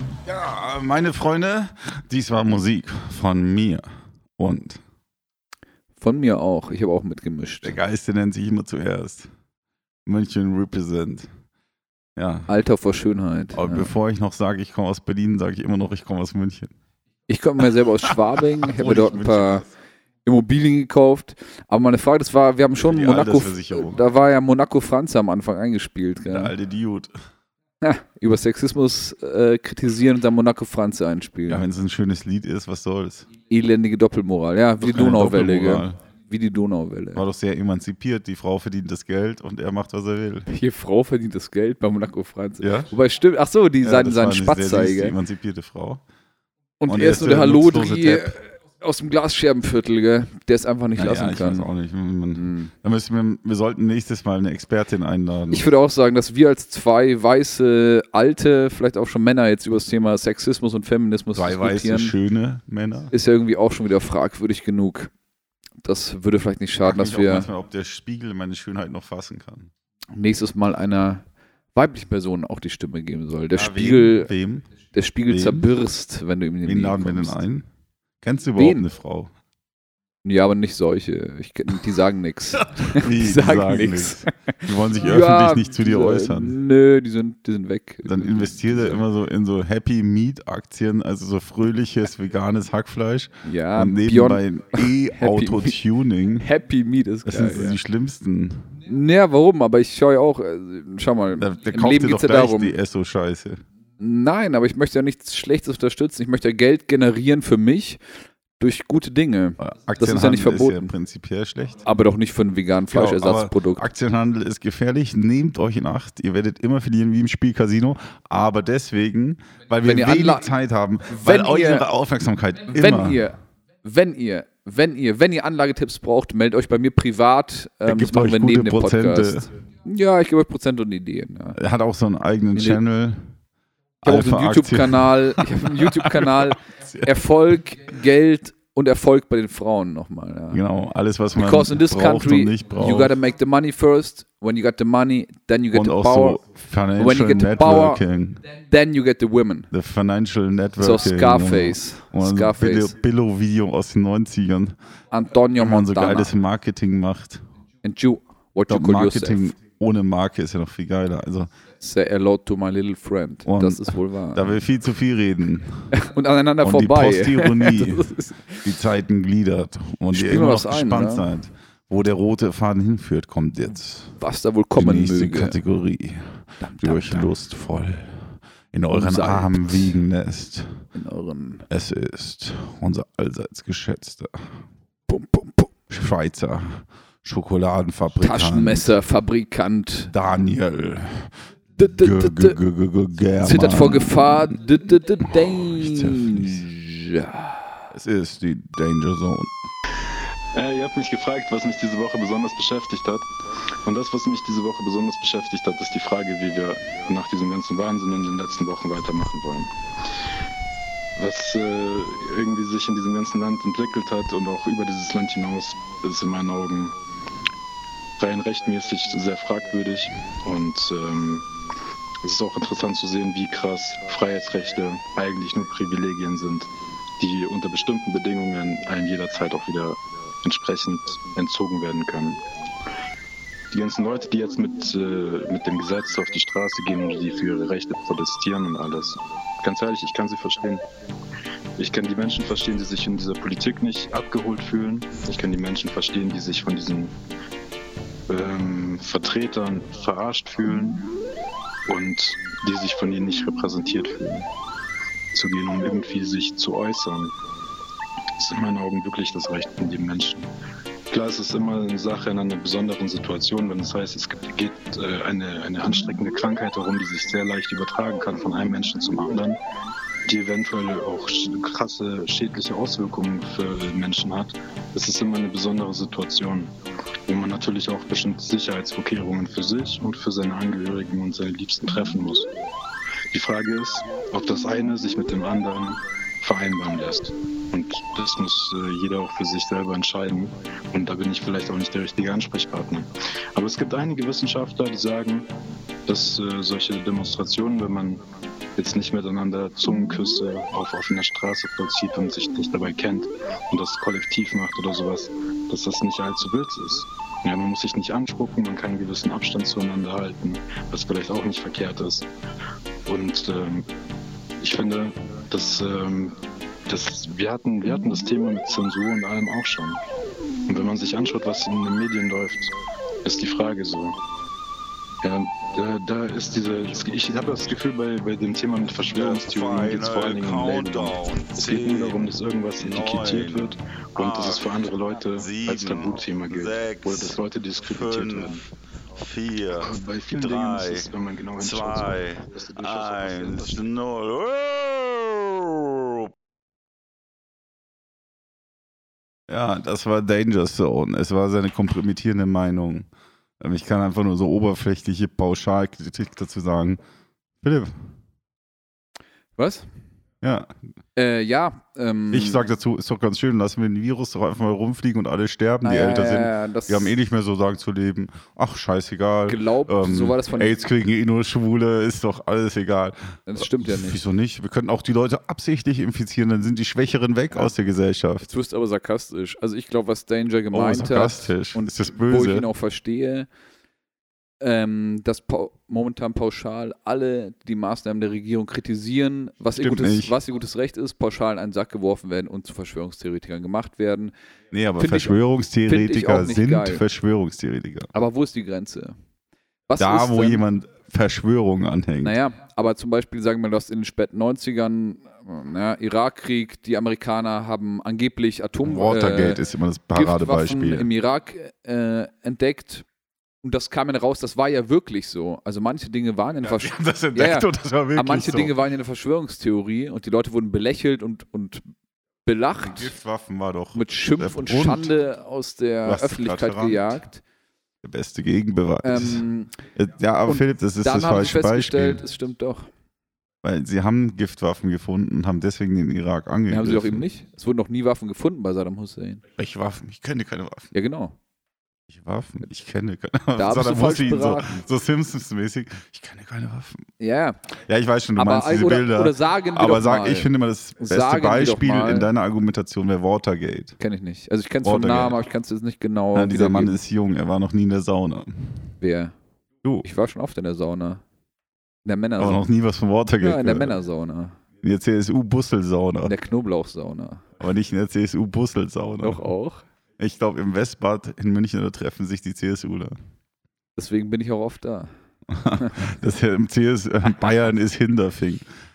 Ja, meine Freunde, dies war Musik von mir und Von mir auch. Ich habe auch mitgemischt. der Geiste nennt sich immer zuerst. München Represent. Ja. Alter vor Schönheit. Aber Ja. bevor ich noch sage, ich komme aus Berlin, sage ich immer noch, ich komme aus München. Ich komme mir selber aus Schwabing. Ich habe Obwohl mir dort ich ein paar Immobilien gekauft. Aber meine Frage, das war, wir haben schon Die Monaco. Altersversicherung. Da war ja Monaco Franz am Anfang eingespielt. Gell? Der alte Dude. Ja, über Sexismus äh, kritisieren und dann Monaco Franz einspielen. Ja, wenn es ein schönes Lied ist, was soll's. Elendige Doppelmoral. Ja, wie die Keine Donauwelle. Gell? Doppelmoral. Wie die Donauwelle. War doch sehr emanzipiert. Die Frau verdient das Geld und er macht, was er will. Hier Frau verdient das Geld bei Monaco Franz. Ja. Wobei stimmt, ach so, die Ja, seinen, das seinen war eine Spatz sehr süße, zeige. emanzipierte Frau. Und, Und er ist nur der nutzlose Halodri Depp. aus dem Glasscherbenviertel, gell? der es einfach nicht Naja, lassen ich kann. weiß auch nicht. Man, Hm. da müssen wir, wir sollten nächstes Mal eine Expertin einladen. Ich würde auch sagen, dass wir als zwei weiße, alte, vielleicht auch schon Männer jetzt über das Thema Sexismus und Feminismus Zwei weiße, diskutieren, schöne Männer. ist ja irgendwie auch schon wieder fragwürdig genug. Das würde vielleicht nicht schaden, Ich dass frag mich auch wir manchmal, ob der Spiegel meine Schönheit noch fassen kann. nächstes Mal einer weiblichen Person auch die Stimme geben soll. Der Ja, Spiegel, Wem? der Spiegel wem? zerbirst, wenn du ihm in die Wen, Nähe wen laden wir denn kommst. ein? Kennst du überhaupt Wen? eine Frau? Ja, aber nicht solche. Ich, kenn- die sagen nichts. Die, sagen nix. nix. Die wollen sich Ja, öffentlich nicht zu dir äh, äußern. Nö, die sind, die sind weg. Dann investiert er immer so in so Happy Meat Aktien, also so fröhliches veganes Hackfleisch Ja, und Beyond nebenbei E-Auto Tuning. Happy Meat ist Das geil. sind so ja. die schlimmsten. Naja, warum? Aber ich schaue ja auch, äh, schau mal, Da, da im kauft Leben ihr geht doch es ja gleich darum. die Esso-Scheiße. Nein, aber ich möchte ja nichts Schlechtes unterstützen. Ich möchte ja Geld generieren für mich, durch gute Dinge. Aktienhandel ist ja nicht verboten. Ist ja prinzipiell schlecht. Aber doch nicht für ein veganes Genau, Fleischersatzprodukt. aber Aktienhandel ist gefährlich. Nehmt euch in Acht. Ihr werdet immer verlieren wie im Spiel Casino. Aber deswegen, weil wir Wenn ihr wenig Anla- Zeit haben, weil wenn eure ihr- Aufmerksamkeit immer. wenn ihr, wenn ihr, wenn ihr, wenn ihr Anlagetipps braucht, meldet euch bei mir privat. Ähm, gibt das machen euch wir neben gute dem Prozente. Podcast. Ja, ich gebe euch Prozent und Ideen. Ja. Er hat auch so einen eigenen Channel. Ich habe auch so Alpha einen Aktien. YouTube-Kanal. Ich habe einen YouTube-Kanal. Erfolg, Geld und Erfolg bei den Frauen nochmal. Ja. Genau, alles, was man Because in this braucht country, und nicht braucht. you gotta make the money first. When you got the money, then you get und the auch power. so Financial When you get the power- Networking. Then you get the women. The Financial Networking. So Scarface. Und Scarface. Billo-Video aus den 90ern. Antonio Wenn man so Montana. geiles Marketing macht. And you, what you Doch, call Marketing yourself. ohne Marke ist ja noch viel geiler. Also, Say hello to my little friend. Und das ist wohl wahr. da wir viel zu viel reden. und aneinander Und die vorbei. Postironie. Das ist- Die Zeiten gliedert. Und Spiel ihr immer mal noch was ein, gespannt ne? seid. Wo der rote Faden hinführt, kommt jetzt was da wohl die kommen nächste möge. Kategorie. Die euch lustvoll in euren Umsalbt. Armen wiegen lässt. In euren Es ist unser allseits geschätzter Pum, Pum, Pum. Schweizer Schokoladenfabrikant Taschenmesserfabrikant. Daniel. D- d- d- d- Zittert Zittert vor Gefahr. D- d- d- ich zerfließ. Danger. Es ist die Danger Zone. Äh, ihr habt mich gefragt, was mich diese Woche besonders beschäftigt hat. Und das, was mich diese Woche besonders beschäftigt hat, ist die Frage, wie wir nach diesem ganzen Wahnsinn in den letzten Wochen weitermachen wollen. Was äh, irgendwie sich in diesem ganzen Land entwickelt hat und auch über dieses Land hinaus, ist in meinen Augen rein rechtmäßig sehr fragwürdig. Und ähm, es ist auch interessant zu sehen, wie krass Freiheitsrechte eigentlich nur Privilegien sind, die unter bestimmten Bedingungen einem jederzeit auch wieder entsprechend entzogen werden können. Die ganzen Leute, die jetzt mit, äh, mit dem Gesetz auf die Straße gehen und die für ihre Rechte protestieren und alles. Ganz ehrlich, ich kann sie verstehen. Ich kann die Menschen verstehen, die sich in dieser Politik nicht abgeholt fühlen. Ich kann die Menschen verstehen, die sich von diesen ähm, Vertretern verarscht fühlen und die sich von ihnen nicht repräsentiert fühlen. Zu gehen, um irgendwie sich zu äußern, ist in meinen Augen wirklich das Recht von jedem Menschen. Klar, es ist immer eine Sache in einer besonderen Situation, wenn es heißt, es gibt, geht äh, eine, eine ansteckende Krankheit herum, die sich sehr leicht übertragen kann von einem Menschen zum anderen, die eventuell auch sch- krasse schädliche Auswirkungen für Menschen hat. Es ist immer eine besondere Situation, wo man natürlich auch bestimmte Sicherheitsvorkehrungen für sich und für seine Angehörigen und seine Liebsten treffen muss. Die Frage ist, ob das eine sich mit dem anderen vereinbaren lässt. Und das muss äh, jeder auch für sich selber entscheiden. Und da bin ich vielleicht auch nicht der richtige Ansprechpartner. Aber es gibt einige Wissenschaftler, die sagen, dass äh, solche Demonstrationen, wenn man jetzt nicht miteinander Zungenküsse auf offener Straße vollzieht und sich nicht dabei kennt und das kollektiv macht oder sowas, dass das nicht allzu wild ist. Ja, man muss sich nicht anspucken, man kann einen gewissen Abstand zueinander halten, was vielleicht auch nicht verkehrt ist. Und ähm, ich finde, dass, ähm, dass wir, hatten, wir hatten das Thema mit Zensur und allem auch schon. Und wenn man sich anschaut, was in den Medien läuft, ist die Frage so. Ja, da, da ist diese. Ich habe das Gefühl, bei, bei dem Thema mit Verschwörungstheorien geht es vor allen Dingen um Labeling. Es geht nur darum, dass irgendwas etikettiert wird und dass es für andere Leute als Tabuthema gilt. Oder dass Leute diskreditiert werden. 4, Bei vielen Dingen ist es, wenn man genau hinschaut, zwei, so, dass da durchaus auch was dahinter 1, steckt. 0. Ja, das war Danger Zone. Es war seine kompromittierende Meinung. Ähm, Ich kann einfach nur so oberflächliche Pauschalkritik dazu sagen. Philipp, Was? ja, Äh, ja. Ähm, ich sag dazu, ist doch ganz schön, lassen wir den Virus doch einfach mal rumfliegen und alle sterben, die naja, älter sind. Ah, ja, Genau. ja, das Die haben eh nicht mehr so sagen zu leben. Ach, scheißegal. Glaubt, so war das von- Ähm, AIDS kriegen eh nur Schwule, ist doch alles egal. Das stimmt ja nicht. Wieso nicht? Wir könnten auch die Leute absichtlich infizieren, dann sind die Schwächeren weg aus der Gesellschaft. Jetzt wirst du aber sarkastisch. Also ich glaube, was Danger Oh, gemeint hat sarkastisch. und ist das wo ich böse? ihn auch verstehe, ähm, dass pau momentan pauschal alle die Maßnahmen der Regierung kritisieren, was ihr, Stimmt gutes, nicht. was ihr gutes Recht ist, pauschal in einen Sack geworfen werden und zu Verschwörungstheoretikern gemacht werden. Nee, aber Find ich- find ich Verschwörungstheoretiker auch nicht sind geil. Verschwörungstheoretiker. Aber wo ist die Grenze? Was Da, wo denn- jemand Verschwörungen anhängt. Naja, aber zum Beispiel, sagen wir, du hast in den späten 90ern ne, Irakkrieg, die Amerikaner haben angeblich Atom äh, Watergate ist immer das um, Giftwaffen im Paradebeispiel. Irak äh, entdeckt. Und das kam dann raus, das war ja wirklich so. Also manche Dinge waren in der Wir Versch haben das entdeckt Ja, ja. und das war wirklich aber manche so. Dinge waren ja eine Verschwörungstheorie und die Leute wurden belächelt und, und belacht, Giftwaffen war doch mit Schimpf und Und? Schande aus der Du hast Öffentlichkeit grad verrannt. gejagt. der beste Gegenbeweis. Ähm, Äh, ja, aber und Philipp, das ist dann das haben sie falsche festgestellt, Beispiel. es stimmt doch. Weil sie haben Giftwaffen gefunden und haben deswegen den Irak angegriffen. Ja, haben sie doch eben nicht. Es wurden noch nie Waffen gefunden bei Saddam Hussein. Ich Waffen, ich kenne keine Waffen. Ja, genau. Ich Waffen, ich kenne keine Waffen. Da bist du Saddam falsch Hussein, so, beraten. so Simpsons-mäßig. Ich kenne keine Waffen. Ja, Ja, ich weiß schon, du aber meinst diese oder, Bilder. oder sagen wir aber doch sag, mal. ich finde mal, das beste Sagen wir doch Beispiel mal. in deiner Argumentation wäre Watergate. Kenne ich nicht. Also ich kenne es vom Watergate. Namen, aber ich kann es jetzt nicht genau. Na, dieser Mann wiedergeben. ist jung, er war noch nie in der Sauna. Wer? Du. Ich war schon oft in der Sauna. In der Aber Männersauna. noch nie was von Watergate. Also- Ja, in der gehört. Männersauna. In der CSU-Busselsauna. In der Knoblauchsauna. Aber nicht in der CSU-Busselsauna. Doch auch. Ich glaube, im Westbad in München da treffen sich die CSUler. Deswegen bin ich auch oft da. Das ist ja im CS äh, Bayern ist Hinterfing.